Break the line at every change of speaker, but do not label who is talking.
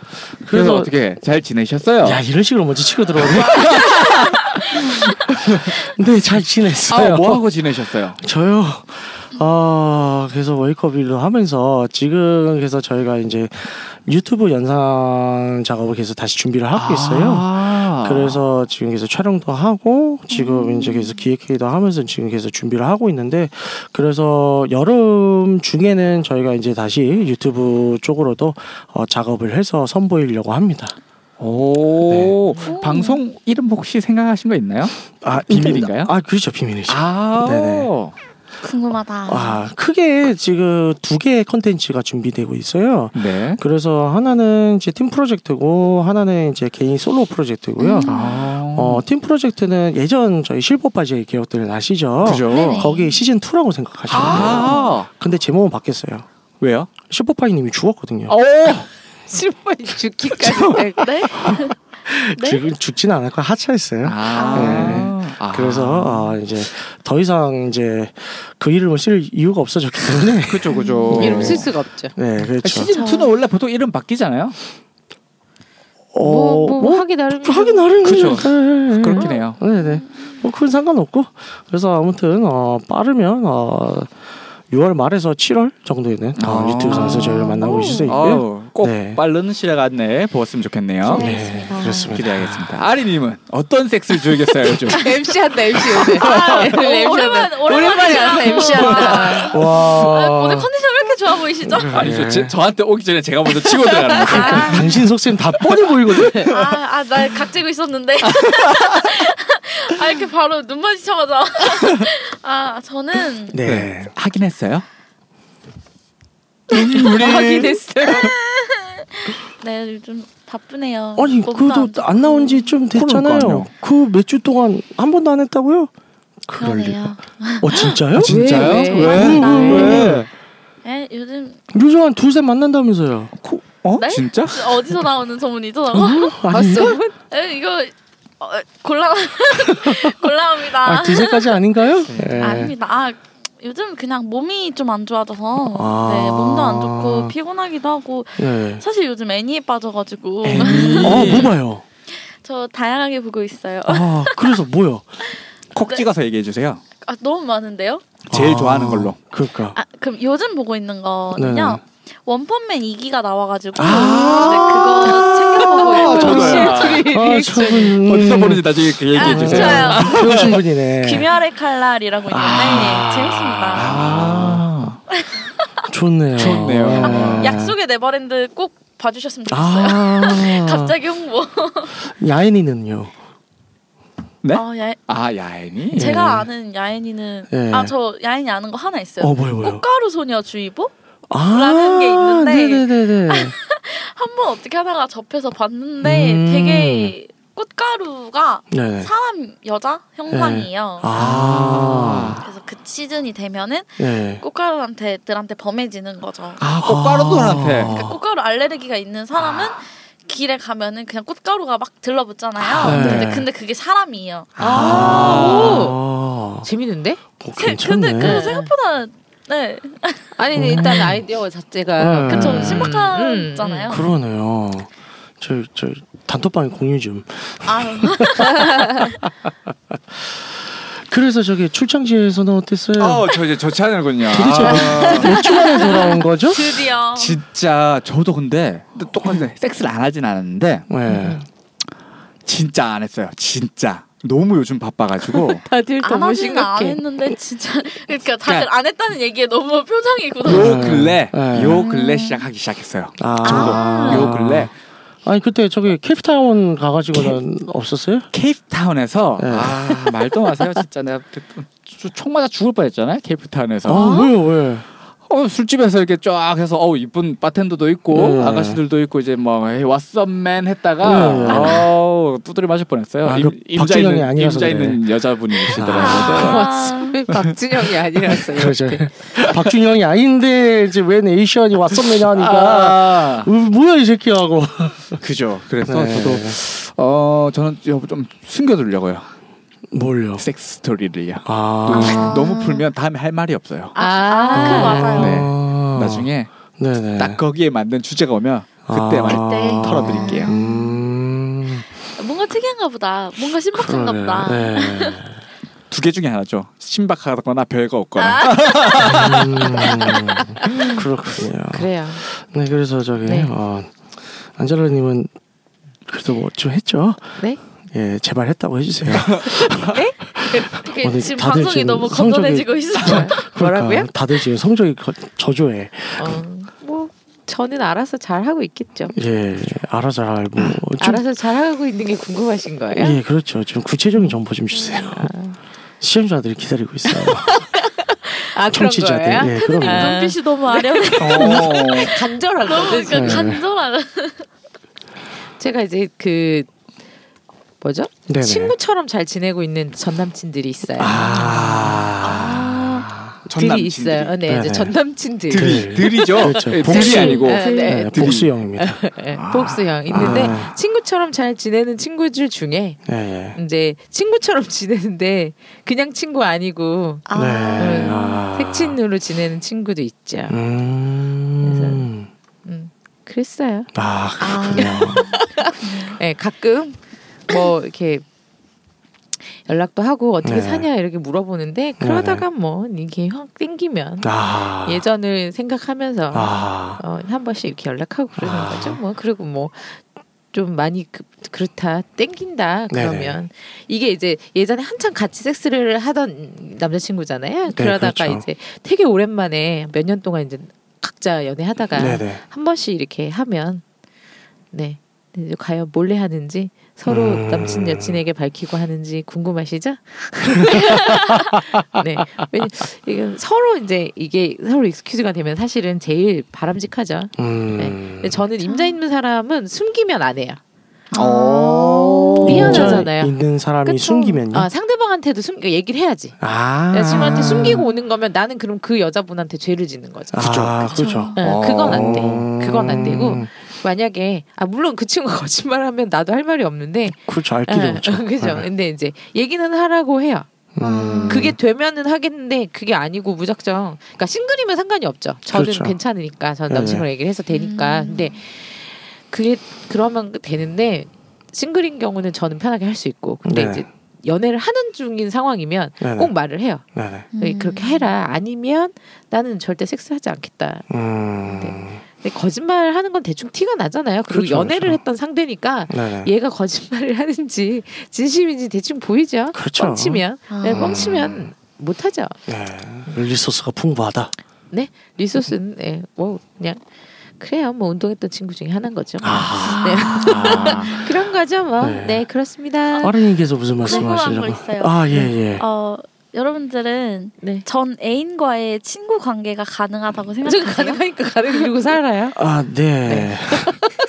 그래서
그래서-
어떻게 잘 지내셨어요?
야 이런 식으로 먼저 치고 들어오네. 네, 잘 지냈어요.
아, 뭐 하고 지내셨어요?
저요. 아, 그래서 웨이크업 일로 하면서 지금 그래서 저희가 이제 유튜브 연상 작업을 계속 다시 준비를 하고 있어요.
아.
그래서 지금 계속 촬영도 하고 지금 이제 계속 기획회의도 하면서 지금 계속 준비를 하고 있는데 그래서 여름 중에는 저희가 이제 다시 유튜브 쪽으로도 어, 작업을 해서 선보이려고 합니다.
오 방송 이름 혹시 생각하신 거 있나요?
아,
비밀인가요?
아, 그렇죠. 비밀이죠.
아,
네네.
궁금하다.
아, 크게 지금 두 개의 컨텐츠가 준비되고 있어요.
네.
그래서 하나는 이제 팀 프로젝트고 하나는 이제 개인 솔로 프로젝트고요.
아,
어, 팀 프로젝트는 예전 저희 실버 바지의 기억들은 아시죠?
그죠.
네네.
어. 거기 시즌 2라고 생각하시면 돼요.
아,
근데 제목은 바뀌었어요.
왜요?
실버파이님이 죽었거든요.
오,
실버 죽기까지.
네? 네?
죽, 죽지는 않았고 하차했어요.
아, 아.
네. 그래서 어, 이제 더 이상 이제 그 이름을 쓸 이유가 없어졌기 때문에
그죠, 그죠.
이름 쓸 수가 없죠.
네 그렇죠.
아, 시즌 2는 원래 보통 이름 바뀌잖아요.
어,
뭐, 뭐, 하기 나름.
하긴 나름
그죠.
네, 네,
그렇죠. 그렇긴 해요.
네네. 뭐 그건 상관없고 그래서 아무튼 어, 빠르면 어, 6월 말에서 7월 정도에는 어,
아.
유튜브에서 저희를 만나고 계실 수 있고요.
아우, 꼭
네.
빠른 시간 안에 보았으면 좋겠네요.
네,
아.
그렇습니다.
기대하겠습니다. 아리님은 어떤 섹스를 즐겼어요 요즘?
MC 한다 MC 요새.
어,
아, MC 한다.
네, 오랜만- 오랜만이야.
오랜만에 와서 MC 한다.
아,
와.
오늘 컨디션 왜 이렇게 좋아 보이시죠?
아니
네.
저, 제- 저한테 오기 전에 제가 먼저 치고 들어가는 거죠.
그 당신 속셈 다 뻔히 보이거든.
아, 아, 나 각지고 있었는데. 아, 이렇게 바로 눈 마주쳐마자. 아, 저는
네.
하긴 했어요. 눈물이
확인했어요.
네, 요즘 바쁘네요.
아니
몸도
그래도
좋고.
안 나온 지 좀 됐잖아요.
그러니까요.
그 몇 주 동안 한 번도 안 했다고요? 그럴 리가.
그러네요.
어 진짜요?
진짜요?
왜, 왜?
왜?
에, 요즘
요즘 한 두세 만난다면서요?
코- 어?
네?
진짜?
어디서 나오는 소문이죠? 저거?
아닌가?
에, 이거 어, 곤란 곤란합니다.
아, 두세까지 아닌가요? 예.
아닙니다. 아, 요즘 그냥 몸이 좀 안 좋아져서
아.
네, 몸도 안 좋고 피곤하기도 하고
네.
사실 요즘 애니에 빠져가지고
네.
어, 뭐 봐요?
저 다양하게 보고 있어요.
아, 그래서 뭐요?
콕 찍어서 얘기해 주세요.
아, 너무 많은데요?
제일
아,
좋아하는 걸로.
그러니까.
아, 그럼 요즘 보고 있는 거는요. 원펀맨 2기가 나와가지고
아.
이제 그거 챙겨 보고 있고
아, 저도요. 음.
아, 저분 네.
어디서 보는지 나중에 그 얘기해
아,
주세요.
좋아요.
배우신 분이네.
귀멸의 칼날이라고 있는데 재밌습니다.
아,
좋네요.
좋네요.
예.
약속의 네버랜드 꼭 봐주셨으면 좋겠어요.
아,
갑자기 홍보.
야인이는요.
네?
어, 야,
아 야인이?
제가 아는 야인이는
예.
아 저 야인이 아는 거 하나 있어요.
어, 뭐요, 뭐요?
꽃가루 소녀 주의보
아,
라는 게 있는데.
네네네네.
한 번 어떻게 하다가 접해서 봤는데
음.
되게 꽃가루가
네네.
사람 여자 형상이에요.
예. 아,
그래서 그 시즌이 되면은
예.
꽃가루한테 들한테 범해지는 거죠.
아 꽃가루들한테
그러니까 꽃가루 알레르기가 있는 사람은
아.
길에 가면은 그냥 꽃가루가 막 들러붙잖아요.
아, 네.
근데, 근데 그게 사람이에요.
아.
아,
재밌는데?
어,
세-
괜찮네.
근데 그 생각보다 네,
아니 근데 일단 아이디어 자체가
음.
그쵸
음,
음.
신박하잖아요.
그러네요. 저, 저 단톡방에 공유 좀.
아유.
그래서 저기 출장지에서는 어땠어요?
어, 저 이제 저 채널군요.
도대체
아.
주말에 돌아온 거죠?
드디어
진짜 저도 근데 똑같은데 섹스를 안 하진 않았는데
네.
진짜 안 했어요. 진짜 너무 요즘 바빠가지고
다들
안
너무
하지는 안
심각해.
했는데 진짜 그러니까 다들
그러니까-
안 했다는 얘기에 너무 표정이 굳어.
요 근래
네.
요 근래 시작하기 시작했어요.
아,
저도 요 근래
아니 그때 저기 케이프타운 가가지고는 없었어요?
케이프타운에서
네.
아 말도 마세요 진짜 내가 그총 맞아 죽을 뻔했잖아요 케이프타운에서
아 왜요 왜?
어, 술집에서 이렇게 쫙 해서 어 이쁜 바텐더도 있고
네.
아가씨들도 있고 이제 뭐 에이, 왓썸맨 했다가
네.
어 두드려 맞을 뻔했어요
아,
임-
그 박진영이 아니라서
임자
그래.
있는 여자분이시더라고요
아.
왓슨이 어, 박진영이 아니라서요.
그러죠. 박준영이 아닌데 이제 왜 네이션이 왔었느냐 하니까
아,
으, 뭐야 이 새끼 하고.
그죠 그래서
네.
저도 어 저는 좀- 좀 숨겨두려고요
뭘요?
섹스 스토리를요
아.
너무 풀면 다음에 할 말이 없어요
아,
그거 맞아요.
네.
아.
나중에
네네.
딱 거기에 맞는 주제가 오면 그때
아.
말
그때.
털어드릴게요.
음.
뭔가 특이한가 보다. 뭔가 신박한가
그러네.
보다.
네.
두 개 중에 하나죠. 신박하거나 별거
아.
없거나.
어. 음. 그렇군요.
그래요.
네 그래서 저기
네.
어, 안젤라님은 그래도 뭐 좀 했죠.
네?
예 제발 했다고 해주세요.
이게
오늘
지금
다들
방송이
지금
너무
성적이-
건전해지고 있어요.
뭐라고요?
그러니까 다들 지금 성적이 거- 저조해.
어, 뭐 저는 알아서 잘 하고 있겠죠.
예, 알아서 알고. 좀,
알아서 잘 하고 있는 게 궁금하신 거예요?
예, 그렇죠. 좀 구체적인 정보 좀 주세요. 시험자들이 기다리고 있어요.
아 그런
청취자들.
거예요?
예, 그럼.
아.
눈빛이 너무 아련해.
어.
간절한
너무
거죠.
그러니까
네.
간절한.
제가 이제 그 뭐죠?
네네.
친구처럼 잘 지내고 있는 전 남친들이 있어요.
아.
들이
전남친들이.
있어요. 어, 네, 이제
네네.
전 남친들.
들이.
들이죠.
그렇죠.
예,
복수.
들이 아니고.
아, 네.
네, 복수형입니다.
예, 복수형 있는데
아.
친구처럼 잘 지내는 친구들 중에
예, 예.
이제 친구처럼 지내는데 그냥 친구 아니고
아. 네. 아.
색친으로 지내는 친구도 있죠.
음.
음, 그랬어요.
아, 그렇군요.
예, 가끔 뭐 이렇게 연락도 하고 어떻게
네.
사냐 이렇게 물어보는데 그러다가 뭐 이게 확 땡기면
아.
예전을 생각하면서
아.
어, 한 번씩 이렇게 연락하고 그러는
아.
거죠. 뭐 그리고 뭐 좀 많이 그, 그렇다 땡긴다
네네.
그러면 이게 이제 예전에 한참 같이 섹스를 하던 남자친구잖아요. 그러다가
그렇죠.
이제 되게 오랜만에 몇 년 동안 이제 각자 연애하다가
네네.
한 번씩 이렇게 하면 네 이제 과연 몰래 하는지 서로
음.
남친 여친에게 밝히고 하는지 궁금하시죠? 네, 왜냐- 이건 서로 이제 이게 서로 익스큐즈가 되면 사실은 제일 바람직하죠.
음.
네. 근데 저는 임자 있는 사람은 숨기면 안 해요.
어.
미안하잖아요.
혼자 음. 있는 사람이
그쵸?
숨기면요.
아, 상대방한테도 숨 얘기를 해야지.
아.
여자친구한테 숨기고 오는 거면 나는 그럼 그 여자분한테 죄를 짓는 거죠.
아, 그렇죠.
예, 그건 안 돼.
음.
그건 안 되고 만약에 아 물론 그 친구가 거짓말하면 나도 할 말이 없는데
그렇죠. 알 길이
예,
없죠.
그죠.
네.
근데 이제 얘기는 하라고 해요.
음.
그게 되면은 하겠는데 그게 아니고 무작정. 그러니까 싱글이면 상관이 없죠. 저는
그렇죠.
괜찮으니까 저는
네네.
남친이랑 얘기를 해서 되니까. 근데 그게 그러면 되는데 싱글인 경우는 저는 편하게 할 수 있고. 근데
네.
이제 연애를 하는 중인 상황이면
네네.
꼭 말을 해요.
네네.
음.
그렇게 해라. 아니면 나는 절대 섹스하지 않겠다.
음.
근데 거짓말 하는 건 대충 티가 나잖아요. 그리고
그렇죠,
연애를
그렇죠.
했던 상대니까
네네.
얘가 거짓말을 하는지 진심인지 대충 보이죠.
그렇죠.
뻥치면 네,
아.
뻥치면 못하죠.
네. 리소스가 풍부하다.
네 리소스는 네, 뭐 그냥 그래요 뭐 운동했던 친구 중에 하나인 거죠.
아.
네. 그런 거죠 뭐.
네.
네, 그렇습니다.
아, 어른이께서 무슨
궁금한 거
말씀하시려고?
있어요.
아, 예, 예.
어, 여러분들은
네. 음.
전 애인과의 친구 관계가 가능하다고
좀
생각하세요?
가능하니까 가능 이러고 살아요.
아, 네.